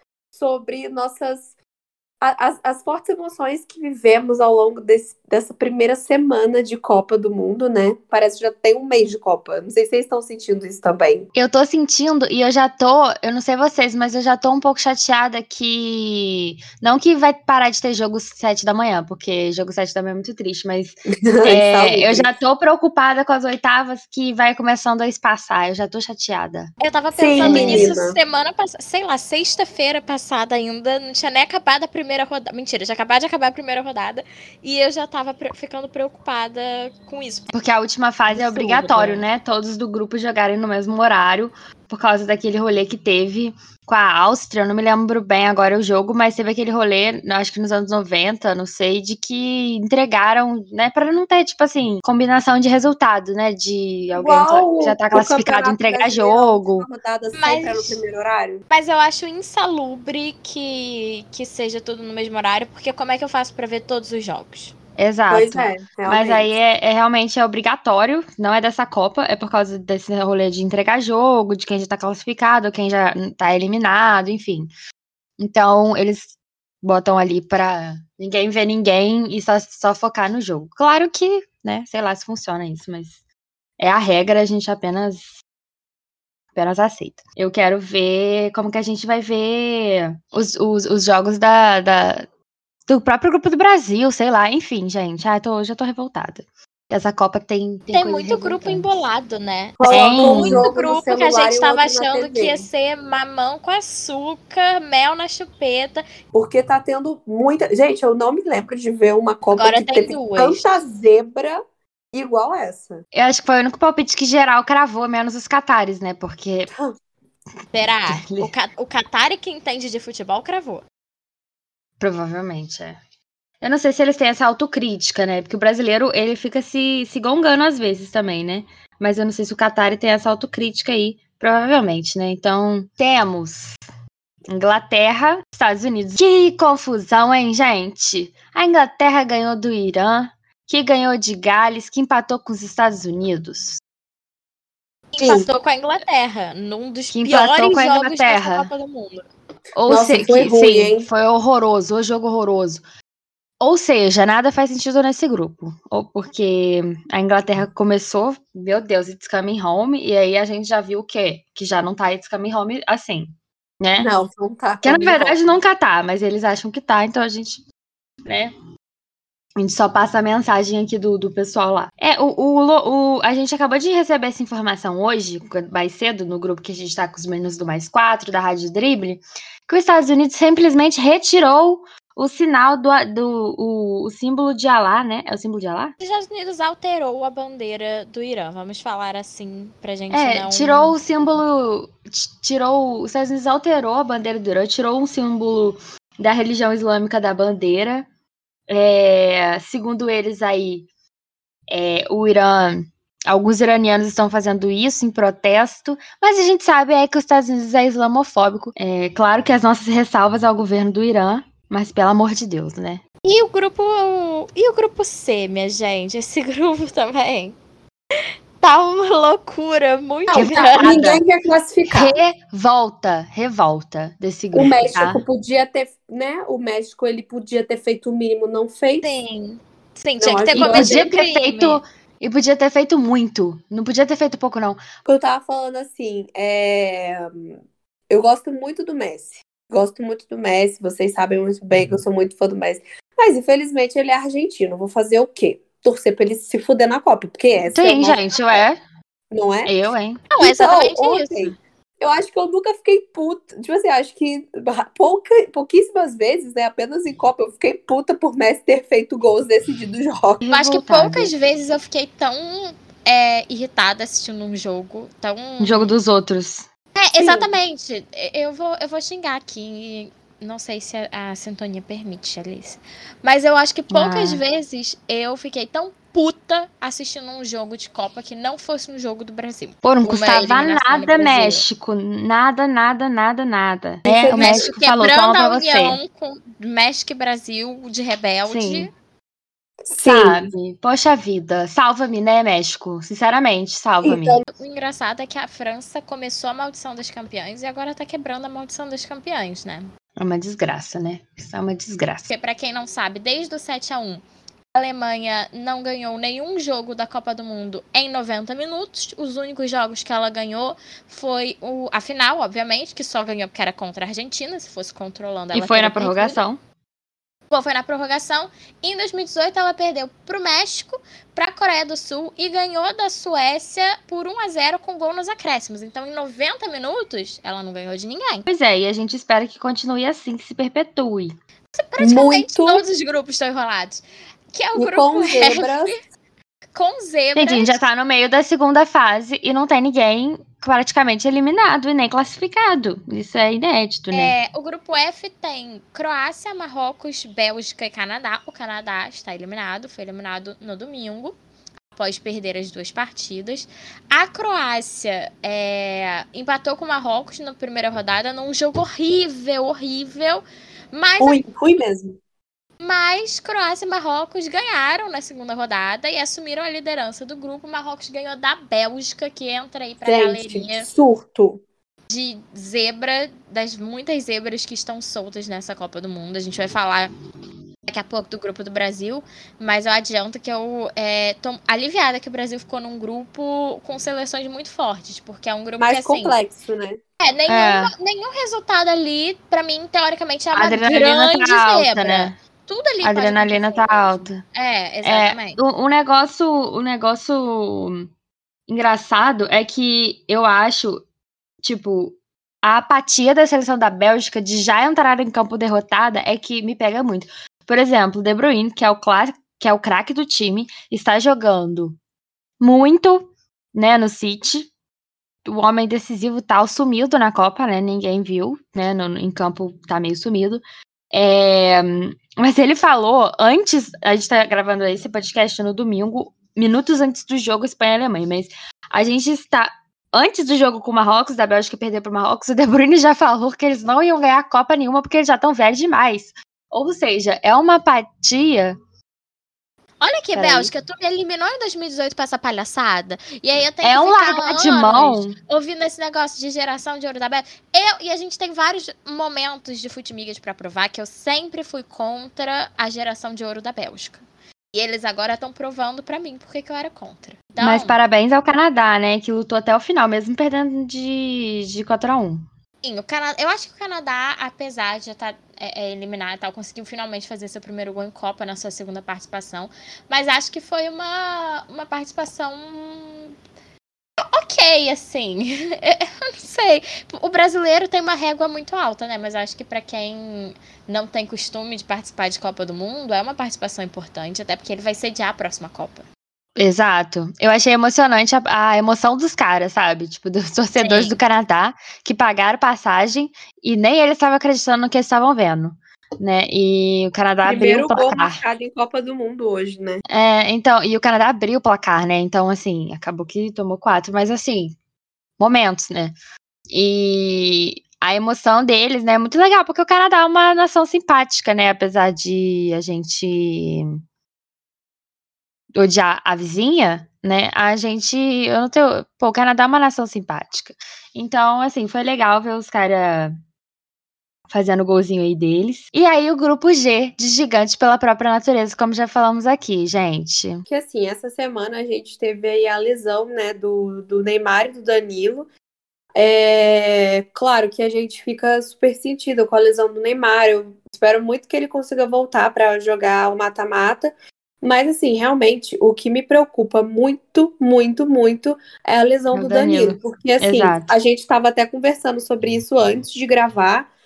sobre nossas as, as fortes emoções que vivemos ao longo desse, dessa primeira semana de Copa do Mundo, né? Parece que já tem um mês de Copa. Não sei se vocês estão sentindo isso também. Eu tô sentindo e eu já tô, eu não sei vocês, mas eu já tô um pouco chateada que. Não que vai parar de ter jogo 7 da manhã, porque jogo 7 da manhã é muito triste, mas é, eu já tô preocupada com as oitavas que vai começando a espaçar. Eu já tô chateada. Eu tava pensando Sim, nisso semana passada, sei lá, sexta-feira passada ainda, não tinha nem acabado a primeira primeira rodada. Mentira, já acabou de acabar a primeira rodada. E eu já tava pre ficando preocupada com isso. Porque a última fase é obrigatório, né? Todos do grupo jogarem no mesmo horário por causa daquele rolê que teve com a Áustria, eu não me lembro bem agora o jogo, mas teve aquele rolê, acho que nos anos 90, não sei, de que entregaram, né, para não ter, tipo assim, combinação de resultado, né, de alguém Uau, já tá classificado entregar jogo. Mas, mas eu acho insalubre que, que seja tudo no mesmo horário, porque como é que eu faço para ver todos os jogos? Exato. Pois é, Mas aí é, é, realmente é obrigatório, não é dessa Copa, é por causa desse rolê de entregar jogo, de quem já tá classificado, quem já tá eliminado, enfim. Então, eles botam ali pra ninguém ver ninguém e só, só focar no jogo. Claro que, né, sei lá se funciona isso, mas é a regra, a gente apenas apenas aceita. Eu quero ver como que a gente vai ver os, os, os jogos da, da, do próprio grupo do Brasil, sei lá, enfim, gente. Ah, tô, já tô revoltada. Essa Copa tem. Tem, tem muito grupo embolado, né? Tem muito grupo que a gente tava achando que ia ser mamão com açúcar, mel na chupeta. Porque tá tendo muita. Gente, eu não me lembro de ver uma Copa Agora que teve duas. tanta zebra igual essa. Eu acho que foi o único palpite que geral cravou, menos os catares, né? Porque. Será? o, Ca... o Qatar, que entende de futebol, cravou. Provavelmente, é. Eu não sei se eles têm essa autocrítica, né? Porque o brasileiro, ele fica se, se gongando às vezes também, né? Mas eu não sei se o Qatar tem essa autocrítica aí. Provavelmente, né? Então, temos Inglaterra, Estados Unidos. Que confusão, hein, gente? A Inglaterra ganhou do Irã, que ganhou de Gales, que empatou com os Estados Unidos. Empatou com a Inglaterra, num dos que piores jogos da Copa do Mundo. Ou Nossa, se, foi que, ruim, sim, hein? foi horroroso, o jogo horroroso. Ou seja, nada faz sentido nesse grupo. Ou porque a Inglaterra começou, meu Deus, it's coming home, e aí a gente já viu o quê? Que já não tá it's coming home assim, né? Não, não tá. Que na verdade home. nunca tá, mas eles acham que tá, então a gente, né? A gente só passa a mensagem aqui do, do pessoal lá. É, o, o, o, a gente acabou de receber essa informação hoje, mais cedo, no grupo que a gente tá com os meninos do Mais 4, da Rádio Drible, que os Estados Unidos simplesmente retirou o sinal do, do o, o, símbolo de Alá, né? É o símbolo de Alá? Os Estados Unidos alterou a bandeira do Irã, vamos falar assim pra gente é, não... tirou o símbolo, tirou, os Estados Unidos alterou a bandeira do Irã, tirou um símbolo da religião islâmica da bandeira, é, segundo eles aí, é, o Irã, alguns iranianos estão fazendo isso em protesto, mas a gente sabe é que os Estados Unidos é islamofóbico. É claro que as nossas ressalvas ao governo do Irã, mas pelo amor de Deus, né? E o grupo e o grupo C, minha gente, esse grupo também tá uma loucura muito não, grande. Ninguém quer classificar. Revolta, revolta desse grupo. O México tá? podia ter, né? O México ele podia ter feito o mínimo, não fez. Sim. Sim, tinha não, que ter cometido ter feito e podia ter feito muito. Não podia ter feito pouco, não. Eu tava falando assim, é... eu gosto muito do Messi. Gosto muito do Messi, vocês sabem muito bem que eu sou muito fã do Messi. Mas infelizmente ele é argentino. Vou fazer o quê? torcer pra ele se fuder na Copa, porque essa Sim, é gente, é. Não é? Eu, hein? Não, é então, exatamente ontem, isso. Eu acho que eu nunca fiquei puta. Tipo assim, acho que pouca, pouquíssimas vezes, né? Apenas em Copa, eu fiquei puta por Messi ter feito gols decididos jogos. Eu acho que poucas vezes eu fiquei tão é, irritada assistindo um jogo. Tão... Um jogo dos outros. É, exatamente. Eu vou, eu vou xingar aqui não sei se a, a sintonia permite, Alice. Mas eu acho que poucas ah. vezes eu fiquei tão puta assistindo um jogo de Copa que não fosse um jogo do Brasil. Pô, não custava nada México. Nada, nada, nada, nada. É, o México, falou, toma pra você. Com México e Brasil de rebelde. Sim. Sabe? Poxa vida, salva-me, né, México? Sinceramente, salva-me. Então, o engraçado é que a França começou a maldição das campeãs e agora tá quebrando a maldição das campeãs, né? É uma desgraça, né? Isso é uma desgraça. Porque, pra quem não sabe, desde o 7 a 1 a Alemanha não ganhou nenhum jogo da Copa do Mundo em 90 minutos. Os únicos jogos que ela ganhou foi o, a final, obviamente, que só ganhou porque era contra a Argentina. Se fosse controlando ela. E foi na prorrogação. Bom, foi na prorrogação. Em 2018, ela perdeu para o México, para a Coreia do Sul e ganhou da Suécia por 1 a 0 com gol nos acréscimos. Então, em 90 minutos, ela não ganhou de ninguém. Pois é, e a gente espera que continue assim, que se perpetue. Praticamente Muito... todos os grupos estão enrolados. Que é o e grupo com zebras. F, com zebras. Gente, gente já tá no meio da segunda fase e não tem ninguém praticamente eliminado e nem classificado. Isso é inédito, né? É, o grupo F tem Croácia, Marrocos, Bélgica e Canadá. O Canadá está eliminado, foi eliminado no domingo, após perder as duas partidas. A Croácia é, empatou com o Marrocos na primeira rodada num jogo horrível, horrível. Mas ruim, a... ruim mesmo. Mas Croácia e Marrocos ganharam na segunda rodada e assumiram a liderança do grupo. Marrocos ganhou da Bélgica, que entra aí pra Gente, galeria. Surto. De zebra, das muitas zebras que estão soltas nessa Copa do Mundo. A gente vai falar daqui a pouco do grupo do Brasil, mas eu adianto que eu é, tô aliviada que o Brasil ficou num grupo com seleções muito fortes, porque é um grupo Mais que, assim, complexo, né? É, nenhum, é. nenhum resultado ali, para mim, teoricamente, é uma grande tá alta, zebra. Né? Tudo ali. A adrenalina tá alta. É, exatamente. É, o, o, negócio, o negócio engraçado é que eu acho, tipo, a apatia da seleção da Bélgica de já entrar em campo derrotada é que me pega muito. Por exemplo, De Bruyne, que é o que é o craque do time, está jogando muito, né, no City. O homem decisivo tal tá sumido na Copa, né? Ninguém viu, né? No, em campo tá meio sumido. É, mas ele falou antes, a gente tá gravando esse podcast no domingo, minutos antes do jogo Espanha e Alemanha, mas a gente está antes do jogo com o Marrocos, da Bélgica perder para o Marrocos, o De Bruyne já falou que eles não iam ganhar a Copa nenhuma porque eles já estão velhos demais. Ou seja, é uma apatia Olha aqui, Peraí. Bélgica, tu me eliminou em 2018 pra essa palhaçada. E aí eu tenho é que um largar de mão. ouvindo esse negócio de geração de ouro da Bélgica. Eu, e a gente tem vários momentos de Futimigas para provar que eu sempre fui contra a geração de ouro da Bélgica. E eles agora estão provando para mim porque que eu era contra. Então, Mas parabéns ao Canadá, né? Que lutou até o final, mesmo perdendo de, de 4 a 1 Sim, o Canadá, eu acho que o Canadá, apesar de já estar é, é, eliminado e tal, conseguiu finalmente fazer seu primeiro gol em Copa na sua segunda participação. Mas acho que foi uma, uma participação ok, assim. eu não sei. O brasileiro tem uma régua muito alta, né? Mas acho que para quem não tem costume de participar de Copa do Mundo, é uma participação importante, até porque ele vai sediar a próxima Copa. Exato. Eu achei emocionante a, a emoção dos caras, sabe? Tipo, dos torcedores Sim. do Canadá que pagaram passagem e nem eles estavam acreditando no que eles estavam vendo. Né? E o Canadá Primeiro abriu o placar. Gol marcado em Copa do Mundo hoje, né? É, então, e o Canadá abriu o placar, né? Então, assim, acabou que tomou quatro, mas assim, momentos, né? E a emoção deles, né, é muito legal, porque o Canadá é uma nação simpática, né? Apesar de a gente odiar a vizinha, né? A gente. Eu não tenho. Pô, o Canadá é uma nação simpática. Então, assim, foi legal ver os caras fazendo o golzinho aí deles. E aí o grupo G, de gigantes pela própria natureza, como já falamos aqui, gente. Que assim, essa semana a gente teve aí a lesão, né, do, do Neymar e do Danilo. É claro que a gente fica super sentido com a lesão do Neymar. Eu espero muito que ele consiga voltar para jogar o mata-mata. Mas, assim, realmente, o que me preocupa muito, muito, muito é a lesão é do Danilo. Danilo. Porque, assim, Exato. a gente estava até conversando sobre isso antes de gravar.